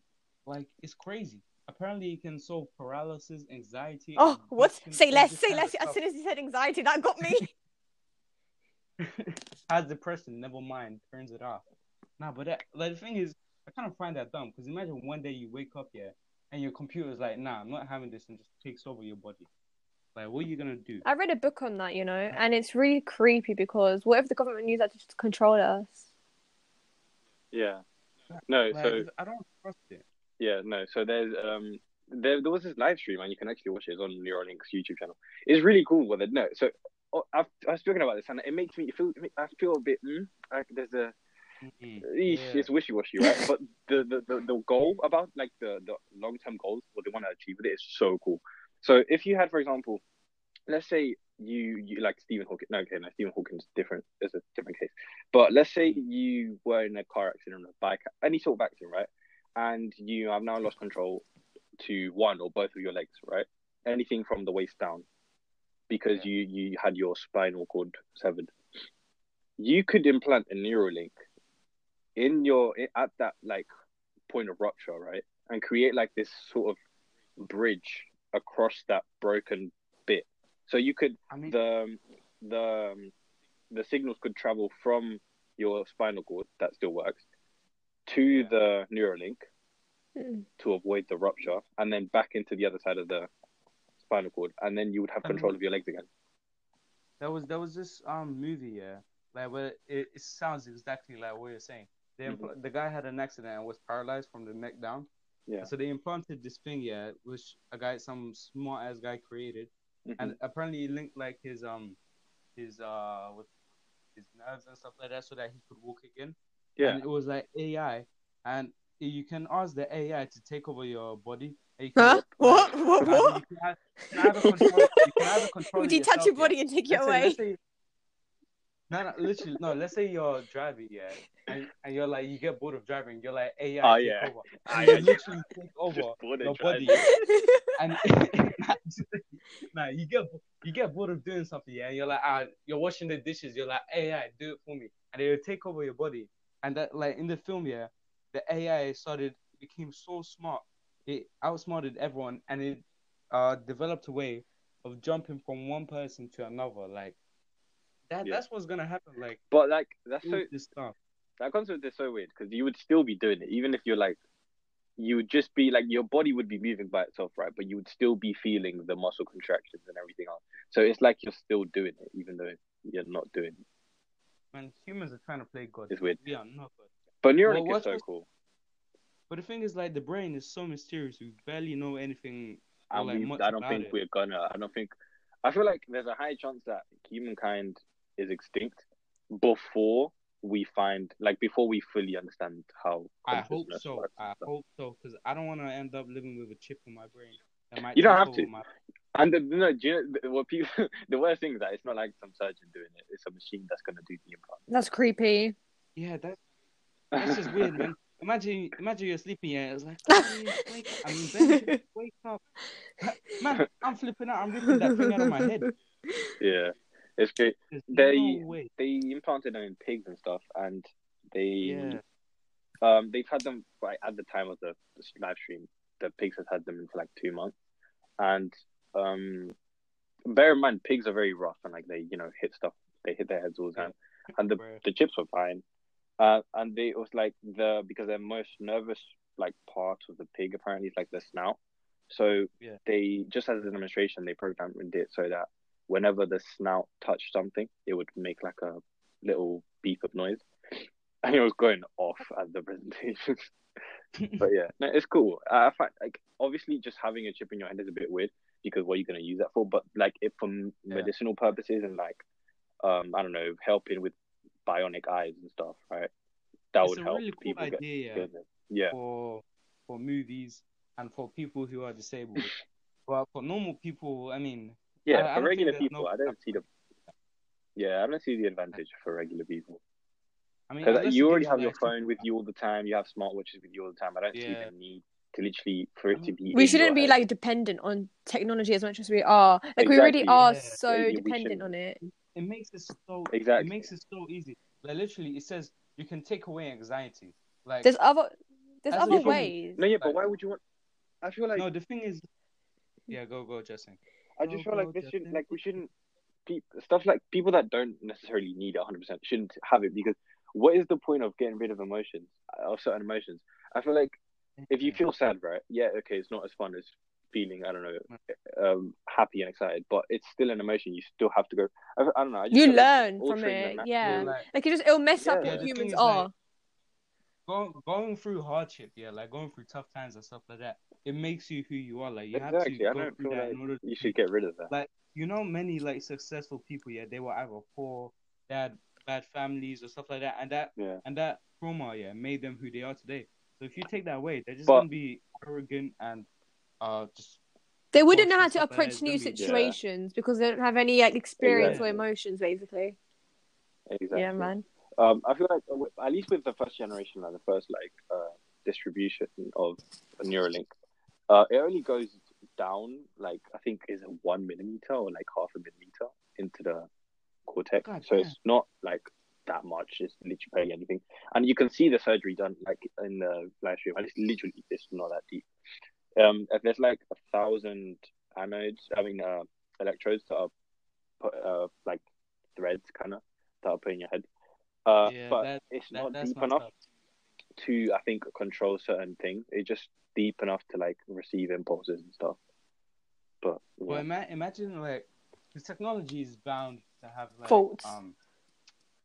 like it's crazy. Apparently, it can solve paralysis, anxiety. Oh, what? addiction, Say all less, this say kind of less. As stuff. soon as you said anxiety, that got me. Has depression, never mind, turns it off. Nah, but that, like the thing is, I kind of find that dumb because imagine one day you wake up yeah, and your computer's like, nah, I'm not having this, and just takes over your body. Like, what are you gonna do? I read a book on that, you know, and it's really creepy because what if the government used that to just control us? Yeah. No, Like, so I don't trust it. yeah, no. So there's um there there was this live stream and you can actually watch it. It's on Neuralink's YouTube channel. It's really cool what they no. So oh, I've, I was talking about this and it makes me feel I feel a bit mm, like there's a Mm-mm. eesh, Yeah. it's wishy washy, right? but the, the, the, the goal about like the, the long term goals, what they want to achieve with it is so cool. So if you had, for example, let's say you, you like Stephen Hawking. No, okay, no, Stephen Hawking's different. It's a different case. But let's say Mm. you were in a car accident, or a bike, any sort of accident, right? And you have now lost control to one or both of your legs, right? Anything from the waist down, because Yeah. you you had your spinal cord severed. You could implant a Neuralink in your at that like point of rupture, right, and create like this sort of bridge across that broken bit. So you could I mean, the the um, the signals could travel from your spinal cord that still works to Yeah. the Neuralink Hmm. to avoid the rupture, and then back into the other side of the spinal cord, and then you would have Um, control of your legs again. There was there was this um movie yeah, like where it, it sounds exactly like what you're saying. They Mm-hmm. impl- the guy had an accident and was paralyzed from the neck down. Yeah. So they implanted this thing, yeah, which a guy, some smart ass guy created, Mm-hmm. and apparently it linked like his um, his uh, with his nerves and stuff like that, so that he could walk again. yeah, and it was like AI, and you can ask the AI to take over your body. and you can- Huh? What? like, What? either What? You can, ei- you can either control, you can either control Would it you touch yourself, your yeah. body and take it Let's say- away? let's say- no, no, literally, no. Let's say you're driving, yeah, and, and you're like, you get bored of driving. You're like, AI, Oh, take yeah. over. Ah, And you yeah, yeah. literally take over Just bored your and driving. body, and nah, you get bo- you get bored of doing something, yeah. And you're like, ah, you're washing the dishes. You're like, AI, do it for me, and it'll take over your body. And that, like in the film, yeah, the AI started became so smart, it outsmarted everyone, and it uh developed a way of jumping from one person to another. Like that, Yeah. that's what's gonna happen. Like But like that's so with this stuff. that concept is so weird because you would still be doing it even if you're like you would just be like your body would be moving by itself right but you would still be feeling the muscle contractions and everything else so it's like you're still doing it even though you're not doing it Man, humans are trying to play God. it's weird We are not God. but neuralink Well, is so what's- cool But the thing is, like, the brain is so mysterious. We barely know anything. or, and like, we, much i don't about think it. we're gonna i don't think i feel like there's a high chance that humankind is extinct before we find like before we fully understand how I hope consciousness so. works and I stuff. hope so because I don't want to end up living with a chip in my brain. That might You don't take have over to. My... And the, no, do you know, the, what people, the worst thing is that it's not like some surgeon doing it. It's a machine that's going to do the implant. That's creepy. Yeah, that, that's just weird, man. Imagine, imagine you're sleeping yeah, it's like, "Please, wake up. I'm in bed, just wake up. Man, I'm flipping out. I'm ripping that thing out of my head. yeah, it's great. There's They- no way. They implanted them in pigs and stuff, and they Yeah. um they've had them like at the time of the live stream. The pigs have had them in for like two months, and um, bear in mind pigs are very rough and like they you know hit stuff. They hit their heads all the time, and the bruh. the chips were fine. Uh, and they it was like the because their most nervous like part of the pig apparently is like the snout. So Yeah. they just as a demonstration they programmed it so that whenever the snout touched something, it would make like a little beep of noise. And it was going off at the presentation. but yeah, no, it's cool. I I find like obviously just having a chip in your head is a bit weird because what are you gonna use that for? But like if for m- Yeah. medicinal purposes and like um I don't know, helping with bionic eyes and stuff, right? That It's would a help really cool people get idea. yeah. together. Yeah. for for movies and for people who are disabled. but for normal people, I mean, I- I Yeah, don't for think regular there's people, no- I don't see the yeah, I don't see the advantage for regular people I mean, because unless you it already gives have your like- phone with you all the time. You have smartwatches with you all the time. I don't see Yeah. Um, the need to literally for it to be. in We your shouldn't be head. like dependent on technology as much as we are. Like we really Exactly. are Yeah. so Yeah, we dependent shouldn't. on it. it makes it so exactly. it makes it so easy. Like literally, it says you can take away anxiety. Like There's other there's As other a human- ways. no, yeah, but like- why would you want? I feel like no, the thing is, yeah, go go, Justin. I just feel like Robo this shouldn't Justin. like we shouldn't pe- stuff like people that don't necessarily need it 100 percent shouldn't have it because what is the point of getting rid of emotions uh, of certain emotions? I feel like if Mm. you feel sad, right? Yeah, okay, it's not as fun as feeling I don't know Mm. um, happy and excited, but it's still an emotion. You still have to go. I, I don't know. I just You feel like learn from altering the it, nat- yeah. like, Like it just it'll mess up Yeah. what The thing humans is, are. like, go, going through hardship, yeah, like going through tough times and stuff like that, it makes you who you are. Like you Exactly, I have to go don't through feel that like in order. you to should get rid of that. like you know many like successful people yeah they were either poor they had bad families or stuff like that and that Yeah. and that trauma yeah made them who they are today so if you take that away they're just But- gonna be arrogant and uh just They wouldn't know how course, to it's not bad, approach new it's gonna be- situations because they don't have any like experience Exactly. or emotions basically. Exactly. Yeah, man. Um, I feel like uh, w- at least with the first generation, like the first like uh, distribution of Neuralink, uh, it only goes down like I think is it one millimeter or like half a millimeter into the cortex. God so damn. it's not like that much. It's literally barely anything, and you can see the surgery done like in the live stream. And it's literally it's not that deep. Um, and there's like a thousand anodes. I mean, uh, electrodes that are put, uh, like threads kind of that are put in your head. Uh, Yeah, but that- it's that, not that's deep messed enough up. to I think control certain things. It's just deep enough to like receive impulses and stuff. But Well, yeah. ima- imagine like the technology is bound to have like Faults. um